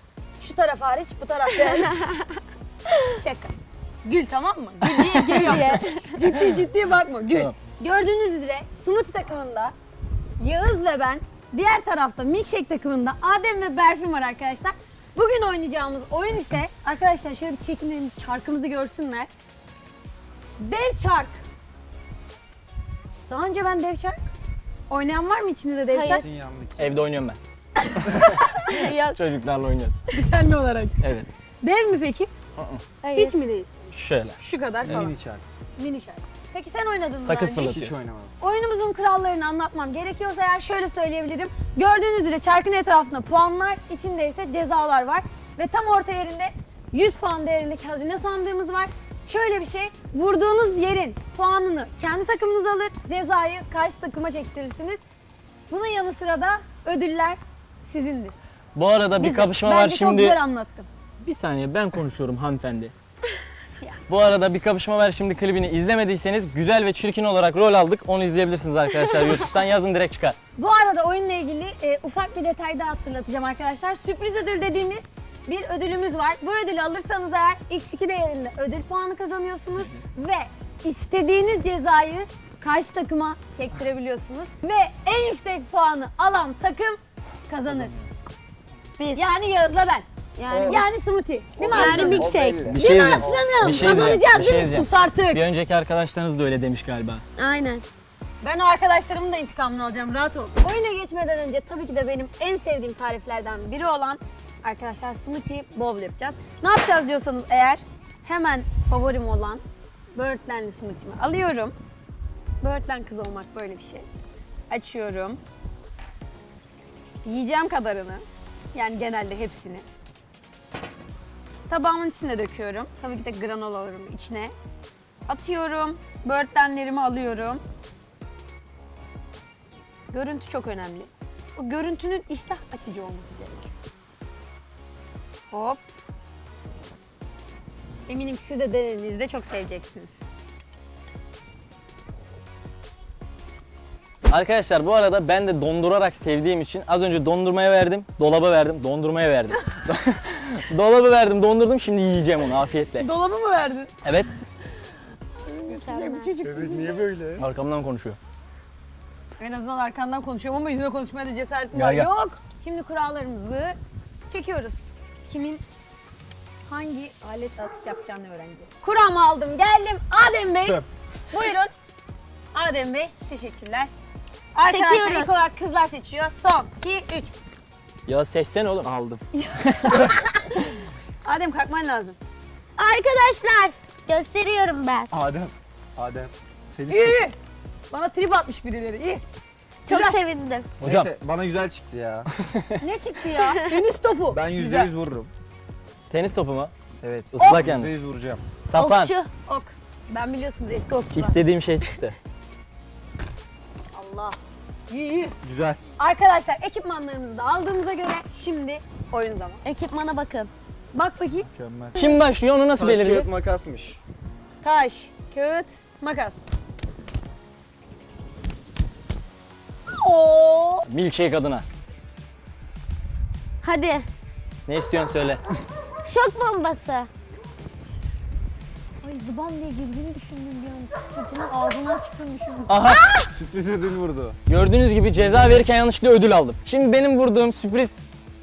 Şu taraf hariç, bu taraf değerli. Şaka. Gül tamam mı? Gül diye gül yok. ciddi ciddi bakma gül. Tamam. Gördüğünüz üzere Smoothie takımında Yağız ve ben, diğer tarafta Milkshake takımında Adem ve Berfin var arkadaşlar. Bugün oynayacağımız oyun ise arkadaşlar şöyle bir çekinelim çarkımızı görsünler. Dev çark. Daha önce ben dev çark oynayan var mı içinde de dev Hayır. çark? Evde oynuyorum ben. Yok. Çocuklarla oynuyoruz. Düzenli olarak. Evet. Dev mi peki? Hayır. Hiç mi değil? Şöyle. Şu kadar falan. Mini çark. Mini çark. Peki sen oynadın mı Sakız daha önce? fırlatıyor. Hiç oynamadım. Oyunumuzun kurallarını anlatmam gerekiyorsa eğer şöyle söyleyebilirim. Gördüğünüz üzere çarkın etrafında puanlar, içinde ise cezalar var. Ve tam orta yerinde 100 puan değerindeki hazine sandığımız var. Şöyle bir şey, vurduğunuz yerin puanını kendi takımınız alır, cezayı karşı takıma çektirirsiniz. Bunun yanı sıra da ödüller sizindir. Bu arada bir Biz- kapışma Bence var çok şimdi. güzel anlattım. Bir saniye ben konuşuyorum hanımefendi. Bu arada bir kapışma var şimdi klibini izlemediyseniz güzel ve çirkin olarak rol aldık. Onu izleyebilirsiniz arkadaşlar YouTube'dan yazın direkt çıkar. Bu arada oyunla ilgili e, ufak bir detay daha hatırlatacağım arkadaşlar. Sürpriz ödül dediğimiz bir ödülümüz var. Bu ödülü alırsanız eğer X2 değerinde ödül puanı kazanıyorsunuz ve istediğiniz cezayı karşı takıma çektirebiliyorsunuz. Ve en yüksek puanı alan takım kazanır. Biz. Yani Yağız'la ben. Yani Yani Smoothie. Değil mi yani aslanım? milkshake. Bir Değil mi diyeceğim. aslanım? Bir şey diyeceğim, Kazanacağız şey değil mi? diyeceğim. Sus artık. Bir önceki arkadaşlarınız da öyle demiş galiba. Aynen. Ben o arkadaşlarımın da intikamını alacağım. Rahat ol. Oyuna geçmeden önce tabii ki de benim en sevdiğim tariflerden biri olan arkadaşlar smoothie bowl yapacağız. Ne yapacağız diyorsanız eğer hemen favorim olan böğürtlenli smoothie'mi alıyorum. Böğürtlen kız olmak böyle bir şey. Açıyorum. Yiyeceğim kadarını. Yani genelde hepsini. Tabağımın içine döküyorum. Tabii ki de granolalarımı içine atıyorum. Böğürtlenlerimi alıyorum. Görüntü çok önemli. O görüntünün iştah açıcı olması gerekiyor. Hop. Eminim ki siz de denediğinizde çok seveceksiniz. Arkadaşlar bu arada ben de dondurarak sevdiğim için az önce dondurmaya verdim, dolaba verdim, dondurmaya verdim. Dolabı verdim, dondurdum şimdi yiyeceğim onu afiyetle. Dolabı mı verdin? Evet, çocuk Evet niye böyle? arkamdan konuşuyor. En azından arkandan konuşuyorum ama yüzüne konuşmaya da cesaretim Gel, var. gel. Yok. Şimdi kurallarımızı çekiyoruz. Kimin hangi aletle atış yapacağını öğreneceğiz. Kuramı aldım geldim. Adem Bey. Söp. Buyurun. Adem Bey teşekkürler. Arkadaşlar ilk olarak kızlar seçiyor. Son 2 3. Ya seçsene oğlum. Aldım. Adem kalkman lazım. Arkadaşlar gösteriyorum ben. Adem. Adem. Seni iyi. Bana trip atmış birileri. İyi. Çok Güzel. sevindim. Hocam Neyse, bana güzel çıktı ya. Ne çıktı ya? Tenis topu. Ben yüzde yüz vururum. tenis topu mu? Evet. Islak Yüzde yalnız. yüz vuracağım. Sapan. Okçu. Ok. Ben biliyorsunuz eski okçular. İstediğim şey çıktı. Allah. İyi iyi. Güzel. Arkadaşlar ekipmanlarımızı da aldığımıza göre şimdi oyun zamanı. Ekipmana bakın. Bak bakayım. Mükemmel. Kim başlıyor onu nasıl Taş belirleyeceğiz? kağıt makasmış. Taş, kağıt, makas. Milkshake adına. Hadi. Ne istiyorsun söyle. Şok bombası. Ay zıbam diye girdiğini düşündüm bir an. Topunun ağzından çıktığını düşündüm. Aha Sürpriz ödül vurdu. gördüğünüz gibi ceza verirken yanlışlıkla ödül aldım. Şimdi benim vurduğum sürpriz